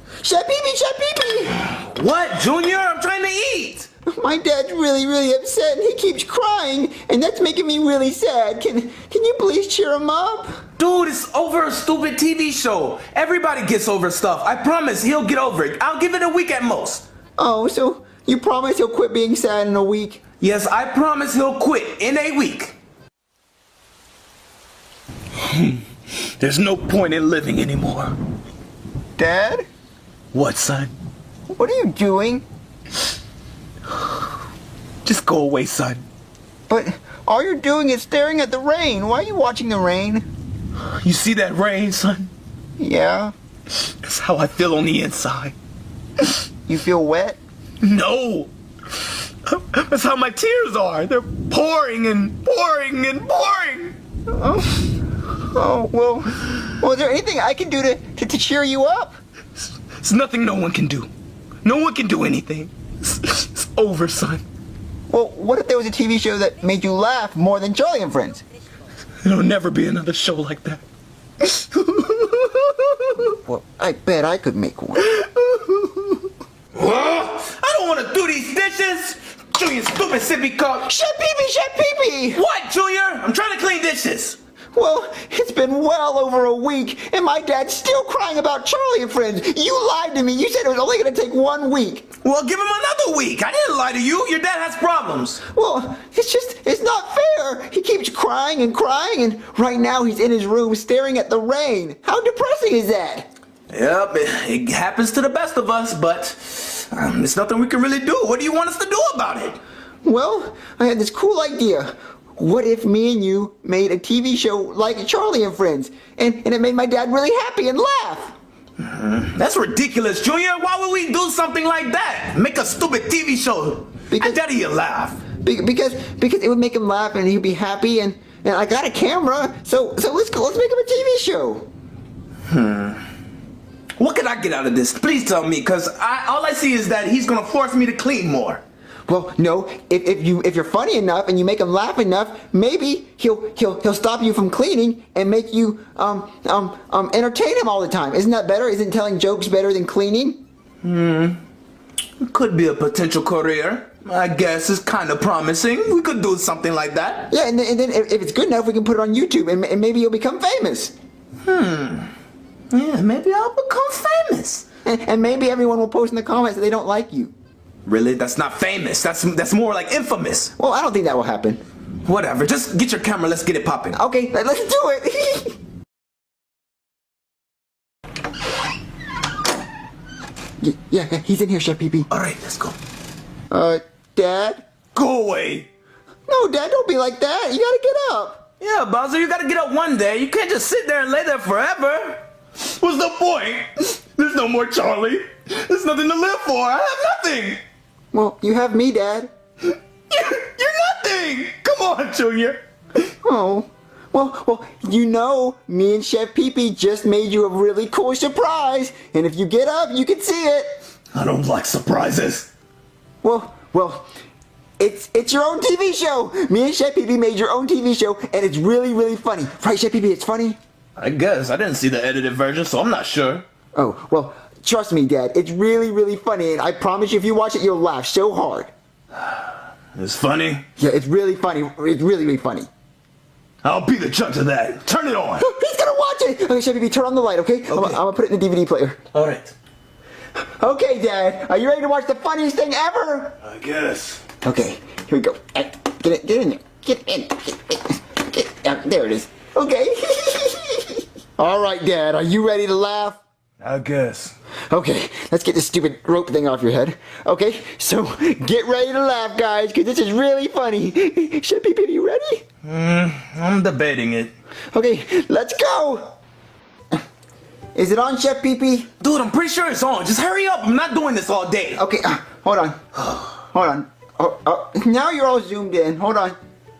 Chef Pee What, Junior? I'm trying to eat. My dad's really, really upset and he keeps crying, and that's making me really sad. Can, can you please cheer him up? Dude, it's over a stupid TV show. Everybody gets over stuff. I promise he'll get over it. I'll give it a week at most. Oh, so you promise he'll quit being sad in a week? Yes, I promise he'll quit in a week. Hmm. There's no point in living anymore. Dad? What, son? What are you doing? Just go away, son. But all you're doing is staring at the rain. Why are you watching the rain? You see that rain, son? Yeah. That's how I feel on the inside. You feel wet? No! That's how my tears are. They're pouring and pouring and pouring. Oh. Oh, well. Well, is there anything I can do to, to, to cheer you up? It's nothing no one can do. No one can do anything. It's, it's over, son. Well, what if there was a TV show that made you laugh more than Charlie and Friends? There'll never be another show like that. Well, I bet I could make one. I don't want to do these dishes. Junior, stupid sippy cup. Chef Pee Chef Pee What, Junior? I'm trying to clean dishes. Well, it's been well over a week, and my dad's still crying about Charlie and Friends. You lied to me. You said it was only going to take one week. Well, give him another week. I didn't lie to you. Your dad has problems. Well, it's just, it's not fair. He keeps crying and crying, and right now he's in his room staring at the rain. How depressing is that? Yep, it, it happens to the best of us, but um, it's nothing we can really do. What do you want us to do about it? Well, I had this cool idea. What if me and you made a TV show like Charlie and Friends, and, and it made my dad really happy and laugh? That's ridiculous, Junior. Why would we do something like that? Make a stupid TV show. Because- dare you laugh. Be- because because it would make him laugh and he'd be happy and and I got a camera, so so let's go. Let's make him a TV show. What can I get out of this? Please tell me, cause I, all I see is that he's gonna force me to clean more. Well, no. If, if you if you're funny enough and you make him laugh enough, maybe he'll he'll he'll stop you from cleaning and make you um um um entertain him all the time. Isn't that better? Isn't telling jokes better than cleaning? Hmm. Could be a potential career. I guess it's kind of promising. We could do something like that. Yeah, and then, and then if, it's good enough, we can put it on YouTube and, and maybe you'll become famous. Yeah, maybe I'll become famous. And, and maybe everyone will post in the comments that they don't like you. Really? That's not famous. That's that's more like infamous. Well, I don't think that will happen. Whatever. Just get your camera. Let's get it popping. Okay, let- let's do it. Yeah, yeah, he's in here, Chef Pee All right, let's go. Uh, Dad? Go away. No, Dad, don't be like that. You gotta get up. Yeah, Bowser, you gotta get up one day. You can't just sit there and lay there forever. What's the point? There's no more Charlie. There's nothing to live for. I have nothing. Well, you have me, Dad. You're, nothing. Come on, Junior. Oh. Well, well, you know, me and Chef Pee Pee just made you a really cool surprise, and if you get up, you can see it. I don't like surprises. Well, well, it's it's your own TV show. Me and Chef Pee Pee made your own TV show, and it's really, really funny. Right, Chef Pee Pee? It's funny. I guess. I didn't see the edited version, so I'm not sure. Oh, well, trust me, Dad. It's really, really funny, and I promise you, if you watch it, you'll laugh so hard. It's funny. Yeah, it's really funny. It's really, really funny. I'll be the judge of that. Turn it on. He's gonna watch it. Okay, Pee, turn on the light, okay? I'm, I'm gonna put it in the DVD player. All right. Okay, Dad. Are you ready to watch the funniest thing ever? I guess. Okay, here we go. Get it, get in there. Get in. Get, in. get, uh, there it is. Okay. All right, Dad. Are you ready to laugh? I guess. Okay, let's get this stupid rope thing off your head. Okay, so get ready to laugh, guys, because this is really funny. Chef Pee Pee, you ready? I'm debating it. Okay, let's go. Is it on, Chef Pee Pee? Dude, I'm pretty sure it's on. Just hurry up. I'm not doing this all day. Okay, uh, hold on. Hold on. Oh, oh, now you're all zoomed in. Hold on.